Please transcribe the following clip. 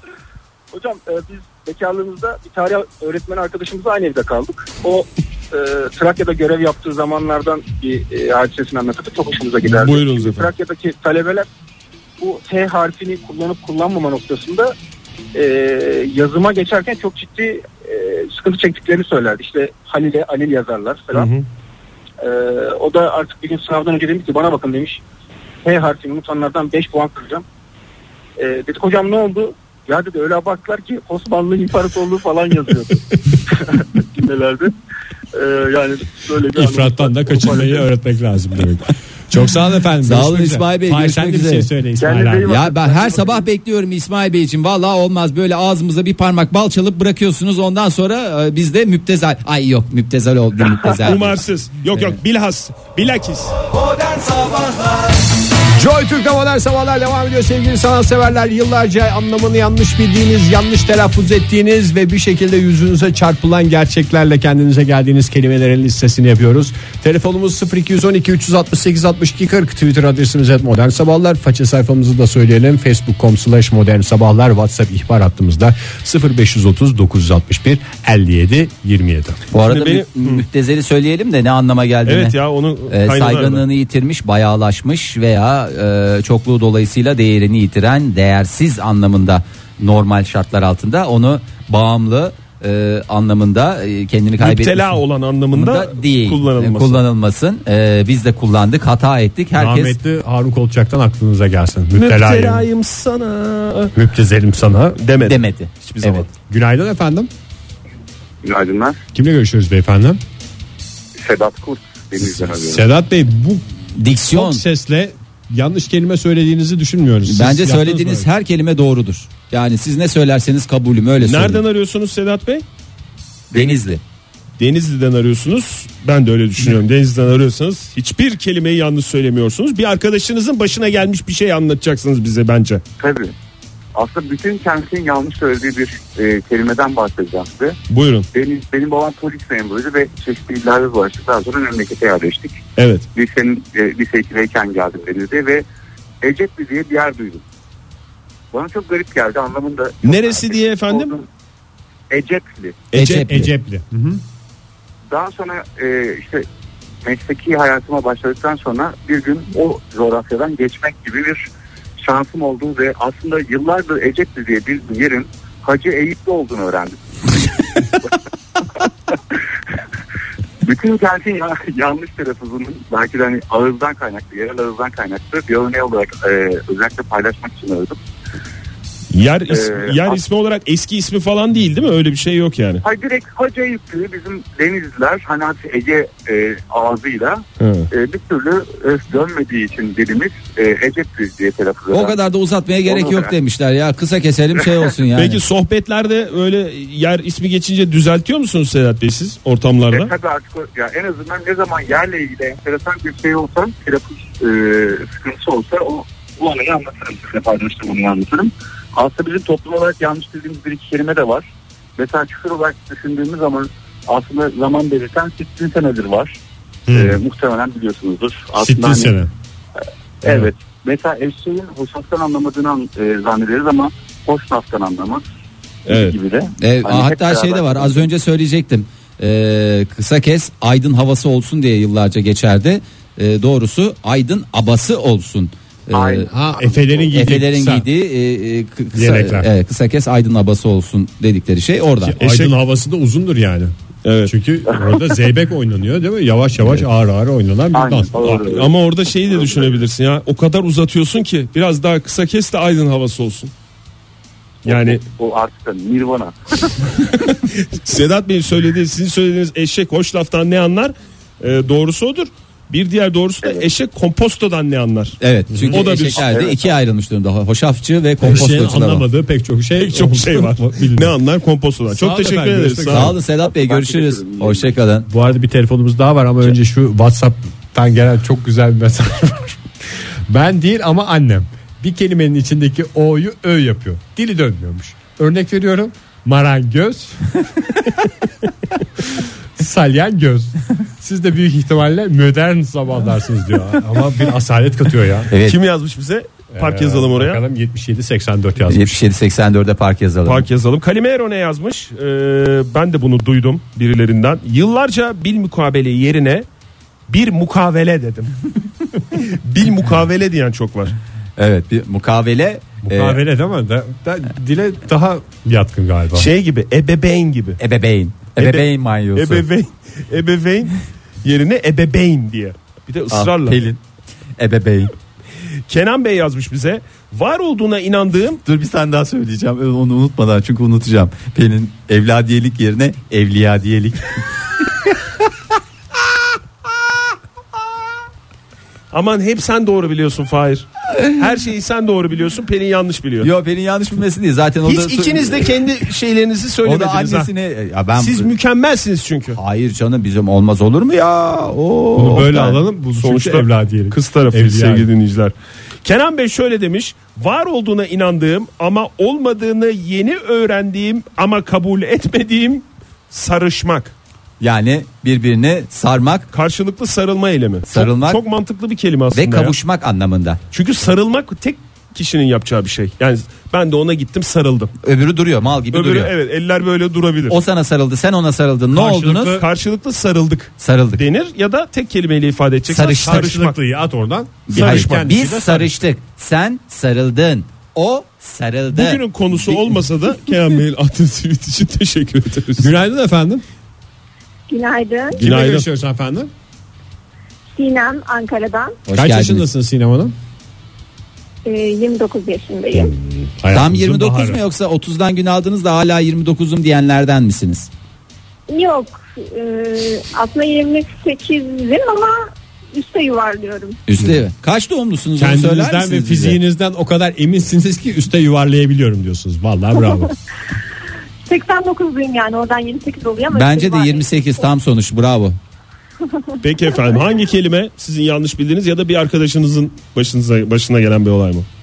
Hocam e, biz bekarlığımızda bir tarih öğretmeni arkadaşımızla aynı evde kaldık. O e, Trakya'da görev yaptığı zamanlardan bir e, hadisesini anlatıp çok hoşumuza giderdi. Buyurunuz efendim. Trakya'daki talebeler bu T harfini kullanıp kullanmama noktasında e, yazıma geçerken çok ciddi e, sıkıntı çektiklerini söylerdi. İşte Halil'e Alil yazarlar falan. Hı hı. E, o da artık bir gün sınavdan önce demiş ki bana bakın demiş. H harfini unutanlardan 5 puan kıracağım. E, dedik hocam ne oldu? Ya dedi öyle abarttılar ki Osmanlı İmparatorluğu falan yazıyordu. Cümlelerde. E, yani böyle bir İfrattan da kaçınmayı öğretmek lazım demek. Çok sağ olun efendim. Sağ olun Görüşmek üzere. İsmail Bey, Hayır, sen de görüşmek bir şey üzere. söyle İsmail Kendinize abi. iyi bakın. Ya ben her sabah bekliyorum İsmail Bey için. Vallahi olmaz böyle ağzımıza bir parmak bal çalıp bırakıyorsunuz. Ondan sonra e, biz de müptezel. Ay yok müptezel oldu müptezel. Umarsız. Yok yok bilhas. Bilakis. Joy Türk'te modern sabahlar devam ediyor sevgili sanatseverler. Yıllarca anlamını yanlış bildiğiniz, yanlış telaffuz ettiğiniz ve bir şekilde yüzünüze çarpılan gerçeklerle kendinize geldiğiniz kelimelerin listesini yapıyoruz. Telefonumuz 0212 368 62 40 Twitter adresimiz @modernsabahlar. modern sabahlar. Faça sayfamızı da söyleyelim. Facebook.com slash modern sabahlar. WhatsApp ihbar hattımızda 0530 961 57 27. Bu arada Şimdi mü- müptezeli söyleyelim de ne anlama geldiğini. Evet ya onu E, kaynarlar. saygınlığını yitirmiş, bayağılaşmış veya e, çokluğu dolayısıyla değerini yitiren, değersiz anlamında normal şartlar altında onu bağımlı e, anlamında e, kendini kaybetmiş. Müptela olan anlamında Da değil. kullanılması. Kullanılmasın. E, biz de kullandık, hata ettik. Herkes Rahmetli Harun Kolçak'tan aklınıza gelsin. Müptelayım. Müptelayım sana. Müptezelim sana. Demedi. demedi. Hiçbir zaman. Günaydın efendim. Günaydınlar. Kimle görüşüyoruz beyefendi? Sedat Kurt. Denizden arıyorum. Sedat Bey bu Diksiyon. çok sesle yanlış kelime söylediğinizi düşünmüyoruz. Siz Bence yaptınız mı söylediğiniz öyle? her kelime doğrudur. Yani siz ne söylerseniz kabulüm öyle söyleyeyim. Nereden arıyorsunuz Sedat Bey? Denizli. Denizli'den arıyorsunuz. Ben de öyle düşünüyorum. Denizli'den arıyorsanız hiçbir kelimeyi yanlış söylemiyorsunuz. Bir arkadaşınızın başına gelmiş bir şey anlatacaksınız bize bence. Tabii. Aslında bütün kentin yanlış söylediği bir e, kelimeden bahsedeceğim size. Buyurun. Benim, benim babam polis memuruydu ve çeşitli illerde dolaştık. Daha sonra memlekete yerleştik. Evet. Lisenin, e, lise 2'deyken geldim Denizli'ye ve Ecekli diye bir yer duydum. Bana çok garip geldi anlamında. çok Neresi merak diye ettim. efendim? Sordum. Ecekli. Ecep. Ecepli. Hı hı. Daha sonra e, işte mesleki hayatıma başladıktan sonra bir gün o coğrafyadan geçmek gibi bir şansım oldu ve aslında yıllardır Ecekli diye bir yerin Hacı Eyüp'te olduğunu öğrendim. Bütün kentin ya- yanlış telaffuzunun belki de hani ağızdan kaynaklı, yerel ağızdan kaynaklı bir örneği olarak e, özellikle paylaşmak için aradım. Yer, ismi, Ee, yer as- ismi olarak eski ismi falan değil değil mi? Öyle bir şey yok yani. Hayır direkt Hacı Eyüplü bizim denizliler Hanati Ege e, ağzıyla Ha. e, bir türlü e, dönmediği için dilimiz e, Ecekli diye telaffuz O eden. kadar da uzatmaya gerek Onu yok bırak. demişler ya. Kısa keselim şey olsun yani. Peki sohbetlerde öyle yer ismi geçince düzeltiyor musunuz Sedat Bey siz ortamlarda? E, tabii artık o- ya en azından ne zaman yerle ilgili enteresan bir şey olsa, telaffuz e, sıkıntısı olsa o, o anayı anlatırım. Sizinle paylaştım onu anlatırım. Aslında bizim toplum olarak yanlış bildiğimiz bir iki kelime de var. Mesela küfür olarak düşündüğümüz zaman aslında zaman belirten sittin senedir var. E, muhtemelen biliyorsunuzdur. Aslında Sittin hani- sene. Evet. Mesela eşeğin hoşnaftan anlamadığını an- e, zannederiz ama hoşnaftan anlamaz Evet. gibi de. Ee, Hani hep hatta şey de beraber- var az önce söyleyecektim. Ee, kısa kes aydın havası olsun diye yıllarca geçerdi. Ee, doğrusu aydın abası olsun. Ee, Aynen. Ha Efe'lerin giydiği Efelerin kısa. giydiği e, e, kı- kısa, Yelekler. evet, kısa kes aydın abası olsun dedikleri şey oradan. Aydın havası da uzundur yani. Evet. Çünkü orada zeybek oynanıyor değil mi? Yavaş yavaş ağır ağır oynanan bir Aynen, dans. doğru. Ama orada şeyi de düşünebilirsin ya. O kadar uzatıyorsun ki biraz daha kısa kes de aydın havası olsun. Yani O artık hani nirvana. Sedat Bey'in söylediği, sizin söylediğiniz eşek hoş laftan ne anlar? Ee, doğrusu odur. Bir diğer doğrusu da eşek kompostodan ne anlar? Evet çünkü O o da da şey. bir- Evet. ikiye ayrılmış durumda. Hoşafçı ve Eşeğin kompostocular. var. anlamadığı pek çok şey Pek çok şey var. ne anlar kompostodan. Sağ Çok olun teşekkür efendim, ederiz. görüşmek Sağ üzere. Sağ olun Sedat Bey görüşürüz. teşekkür ederim. Hoşçakalın. Bu arada bir telefonumuz daha var ama önce şu WhatsApp'tan gelen çok güzel bir mesaj var. Ben değil ama annem. Bir kelimenin içindeki o'yu ö yapıyor. Dili dönmüyormuş. Örnek veriyorum. Marangoz. Salyan göz. Siz de büyük ihtimalle modern sabahlarsınız diyor. Ama bir asalet katıyor ya. Evet. Kim yazmış bize? Ee, Park yazalım oraya. Bakalım 77-84 yazmış. 77-84'e park yazalım. Park yazalım. Kalimero ne yazmış? Ee, ben de bunu duydum birilerinden. Yıllarca bil mukabele yerine bir mukavele dedim. bil mukavele diyen çok var. Evet bir mukavele. E, Mukavele değil mi? Da, da- dile daha yatkın galiba. Şey gibi ebeveyn gibi. ebeveyn. Ebeveyn manyosu. Ebeveyn, ebeveyn yerine ebeveyn diye. Bir de Ah, ısrarla. Pelin. Ebeveyn. Kenan Bey yazmış bize. Var olduğuna inandığım Dur bir tane daha söyleyeceğim onu unutmadan çünkü unutacağım. Pelin evladiyelik yerine evliyadiyelik. aman hep sen doğru biliyorsun Fahir. Her şeyi sen doğru biliyorsun Pelin yanlış biliyor. Yo Pelin yanlış bilmesin diye zaten o da... Hiç ikiniz de kendi şeylerinizi O da söylemediniz. ha. annesine... Ya ben... Siz mükemmelsiniz çünkü. Hayır canım bizim olmaz olur mu ya? Oo, Bunu böyle Ben- alalım. Bu sonuçta Sonuçta evla diyelim. Kız tarafı Evliya. sevgili dinleyiciler. Kenan Bey şöyle demiş. Var olduğuna inandığım ama olmadığını yeni öğrendiğim ama kabul etmediğim sarışmak. Yani birbirine sarmak Karşılıklı sarılma eylemi. Çok- Sarılmak- Çok, mantıklı bir kelime aslında. ve ya. kavuşmak anlamında. Çünkü sarılmak tek kişinin yapacağı bir şey. Yani ben de ona gittim sarıldım. Öbürü duruyor mal gibi Öbürü duruyor. evet eller böyle durabilir. O sana sarıldı sen ona sarıldın ne Karşılıklı- oldunuz? Karşılıklı sarıldık Sarıldık. denir ya da tek kelimeyle ifade edeceksen Sarıştık. sarışmak. Karşılıklıyı at oradan. Bir- hayır, Sarışmak. Biz sarıştık. Sen sarıldın. O sarıldı. Bugünün konusu olmasa da Kenan Bey'in attığı tweet için teşekkür ederiz. Günaydın efendim. Günaydın. Kimle Günaydın. görüşüyoruz efendim? Sinem Ankara'dan. Hoş Kaç geldiniz. yaşındasın Sinem Hanım? Ee, 29 yaşındayım. Tam Hayatımızın 29 baharı. mu yoksa 30'dan gün aldınız da hala 29'um diyenlerden misiniz? Yok. e, aslında 28'im ama üste yuvarlıyorum. Üstü. Kaç doğumlusunuz onu söyler Kendinizden misiniz? ve bize? fiziğinizden o kadar eminsiniz ki üste yuvarlayabiliyorum diyorsunuz. Vallahi bravo. 89'luyum yani oradan 28 oluyor ama. Bence üste de yuvarlıyorum. 28 tam sonuç bravo. Peki efendim hangi kelime sizin yanlış bildiğiniz ya da bir arkadaşınızın başınıza başına gelen bir olay mı?